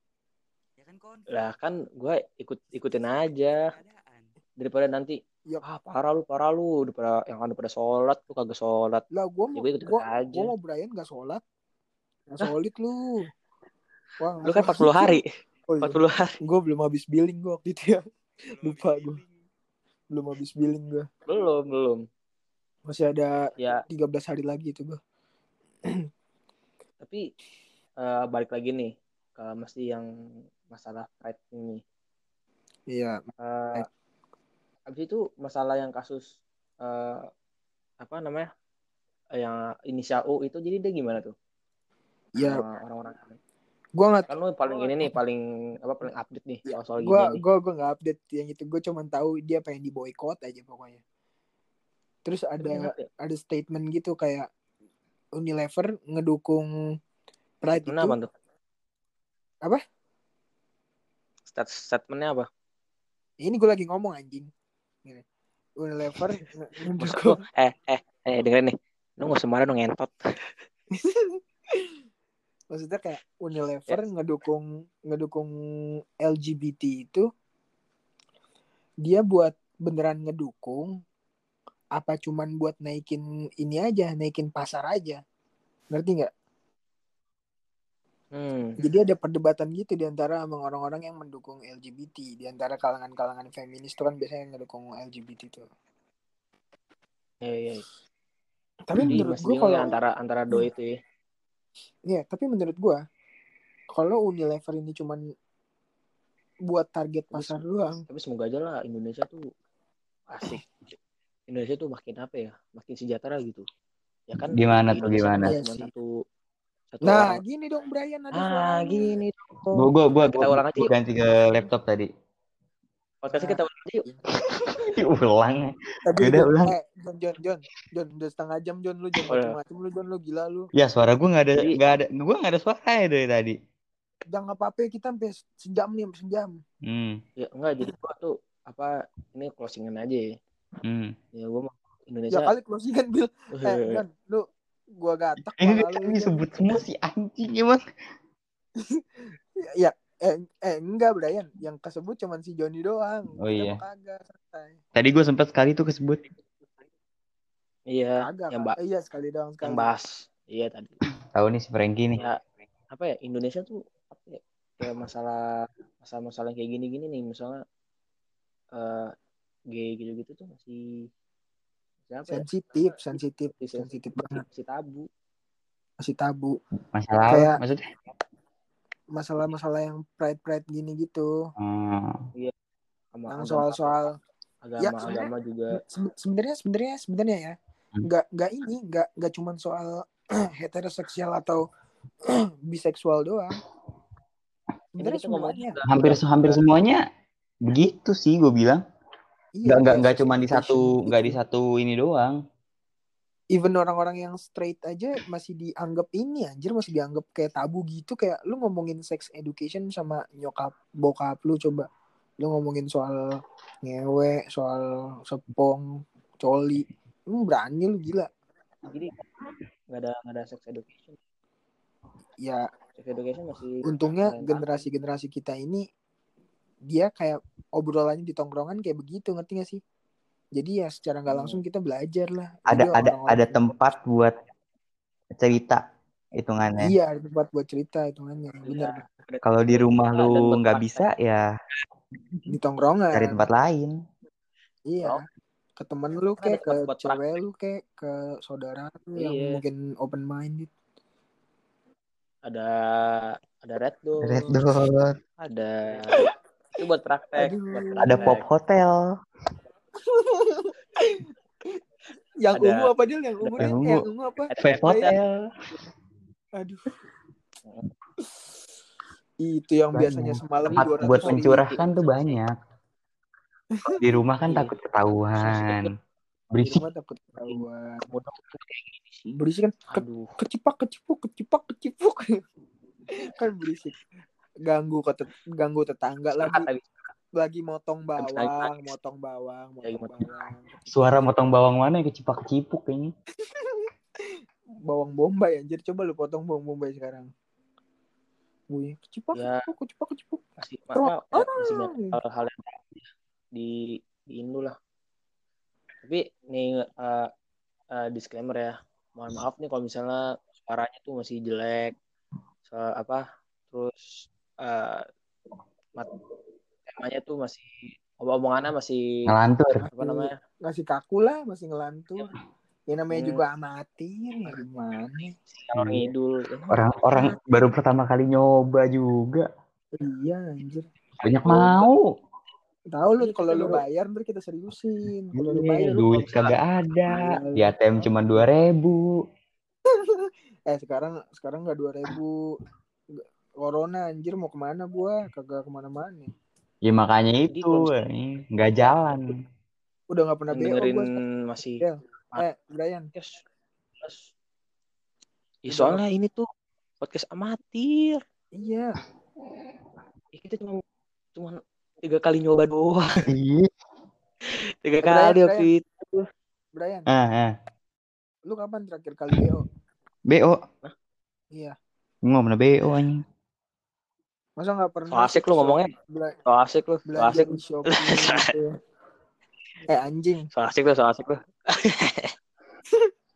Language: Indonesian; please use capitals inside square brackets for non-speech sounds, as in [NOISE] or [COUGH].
Ya kan kon. lah kan gue ikut ikutin aja Keadaan. daripada nanti Yap. ah parah lu parah lu daripada yang ada pada sholat tuh kagak sholat lah ya gua mau gue ikut gua, aja gua mau Brian gak sholat nggak solid lu Wah, Lu [LAUGHS] kan 40 hari, oh, iya. 40 hari. gue belum habis billing gua waktu itu ya Belum Lupa habis gua. healing. belum habis billing gua Belum, belum. masih ada Ya, 13 hari lagi itu gua tapi eh, balik lagi nih ke mesti yang masalah pride ini. iya Eh habis itu masalah yang kasus eh, apa namanya? Eh, yang inisial U itu jadi dia gimana tuh? ya Sama orang-orang gua nggak kan lu paling ini nih paling apa paling update nih soal soal gua gini nih. gua gua nggak update yang itu gua cuman tahu dia pengen di boykot aja pokoknya terus Tapi ada kenapa ya? ada statement gitu kayak Unilever ngedukung Pride itu Statementnya apa tuh? Apa? Stat statementnya apa? ini gue lagi ngomong anjing Gini. Unilever [LAUGHS] nge- Maksud ngedukung lu, eh eh eh dengerin nih. Lu gak usah marah dong ngentot. maksudnya kayak Unilever Ya. ngedukung ngedukung LGBT itu dia buat beneran ngedukung apa cuman buat naikin ini aja naikin pasar aja ngerti nggak Hmm. Jadi ada perdebatan gitu di antara emang orang-orang yang mendukung LGBT, di antara kalangan-kalangan feminis tuh kan biasanya yang mendukung LGBT tuh. Iya, iya. Tapi Jadi menurut masih gua bingung kalau ya Hmm. antara antara doi itu ya. ya, tapi menurut gua kalau Unilever ini cuman buat target pasar doang. Tapi semoga aja lah Indonesia tuh asik. Indonesia tuh makin apa ya? Makin sejahtera gitu. Ya kan? Gimana di tuh, Indonesia gimana? kan Iya cuma sih. satu satu Nah, orang. gini dong Brian Ah, ada suaranya. gini tuh. Gua gua gua Kita gua- ulang aja gua yuk. ganti ke laptop tadi. [LAUGHS] Podcastnya kita ulang aja yuk. Ulang. Tadi Yaudah, udah- ulang. eh, John, John, John, John, udah setengah jam John lu jangan Oh, iya. macem-macem lu John lu gila lu. Ya suara gua nggak ada Jadi- nggak ada gua nggak ada suara ya dari tadi. Jangan apa-apa kita sampai sejam nih, sampai sejam. Hmm. Ya enggak jadi gua tuh apa ini closingan aja ya. hmm. Ya gua mau Ya Indonesia. kali closingan Bill. Iya, Eh, John, lu gua gatak Ini malah lu. ini John. sebut semua si anjing emang. Ya, eh, eh enggak Brian, yang kesebut cuman si Joni doang. Oh, Kita iya. mah Kagak santai. Tadi gua sempat sekali tuh kesebut. Iya, Kagak. yang Kak. ba- Eh, iya sekali doang sekali. yang bahas. Iya tadi. Tahu nih si Frankie nih. ya apa ya Indonesia tuh apa ya kayak masalah masalah masalah kayak gini gini nih misalnya eh gay gitu gitu tuh masih siapa ya Iya, sensitif, sensitif, Masih sensitif. sensitif banget, masih tabu masih tabu. Masalah Kayak- maksudnya. Masalah-masalah yang pride-pride gini gitu. Hmm. sama Yang agama- soal-soal agama Ya, agama juga Se- sebenarnya sebenarnya sebenarnya ya. Hmm. Enggak enggak ini, enggak enggak cuman soal [CLEARS THROAT] heteroseksual atau [CLEARS THROAT] biseksual doang. ini Sebenarnya kita ngomongin semuanya. juga- hampir hampir semuanya begitu sih gue bilang Iya, nggak nggak nggak kayak cuma di satu sexualization nggak gitu. di satu ini doang even orang-orang yang straight aja masih dianggap ini anjir masih dianggap kayak tabu gitu kayak lu ngomongin sex education sama nyokap bokap lu coba lu ngomongin soal ngewe soal sepong coli lu berani lu gila jadi nggak ada nggak ada sex education ya sex education masih untungnya masih- generasi-generasi kita ini dia kayak obrolannya di tongkrongan kayak begitu ngerti gak sih jadi ya secara Iya. nggak langsung kita belajar lah ada Jadi ada Iya, orang-orang- gitu. ada tempat buat cerita hitungannya iya ada tempat buat cerita hitungannya Iya. bener kalau di rumah Dan buat lu nggak tempat- bisa ya di tongkrongan cari tempat lain Bro. Iya. Ke temen lu Kan ada kayak ke tempat buat cewek lu kayak ke saudara lu yang Iya. gitu. [LAUGHS] mungkin open minded. ada ada red door, Red Dot. ada itu buat praktek, Aduh. buat Ada praktek. Pop Hotel. yang Ada- ungu apa dia yang ungu ada Dil? ungu. yang ungu apa Ada Fave red hotel. Hotel. aduh itu yang Banyak. biasanya semalam Tempat 200 buat hari. mencurahkan tuh banyak. Kalau Di rumah kan Iya. takut ketahuan. Di Berisik. rumah Iya, takut ketahuan Bodoh. berisik kan Ke- Aduh, kecipak kecipuk kecipak kecipuk [LAUGHS] kan berisik ganggu ke tet- ganggu tetangga sekat lagi lagi. lagi motong Habis bawang nangis. motong bawang Lagi motong motong. bawang Suara motong bawang mana yang kecipak-cipuk kayaknya. bawang bombay anjir coba lu potong bawang bombay sekarang bunyi kecipak Ya. kecipak kecipak kecipak masih apa? Oh. ya, masih banyak hal-hal yang di di Indo lah. Tapi nih eh, eh, disclaimer ya, mohon maaf nih kalau misalnya suaranya tuh masih jelek, so, apa? Terus eh, mat- temanya tuh masih omongannya masih Ngelantur. apa namanya? masih kaku lah masih ngelantur ya namanya Hmm. juga amatir ya gimana Kalau ngidul. Orang-orang baru pertama kali nyoba juga. iya anjir Banyak mau. tahu lu Iya, kalau lu- lu bayar ntar kita seriusin kalau lu Iya, bayar lu duit kalau bisa- kagak ada. Iya. Di ATM cuma 2000. eh sekarang sekarang nggak dua ribu corona anjir mau kemana gua kagak kemana-mana Ya makanya Jadi kalau itu, eh, nggak [LAUGHS] jalan. udah nggak pernah Yang BO dengerin oh, gua masih Del. eh Brian podcast. Terus, Ya soalnya ini tuh podcast amatir. iya Ya, kita cuma cuma tiga kali nyoba doang. Iya. [LAUGHS] Tiga Udah, kali udah. waktu itu. Brian Ah, ah. lu kapan terakhir kali BO BO. Iya. Ngomong mana BO anjing. masa nggak pernah So asik lu ngomongnya. Bela- So asik lu, so belanja asik, di Shopee gitu. eh anjing so asik lu, so asik lu.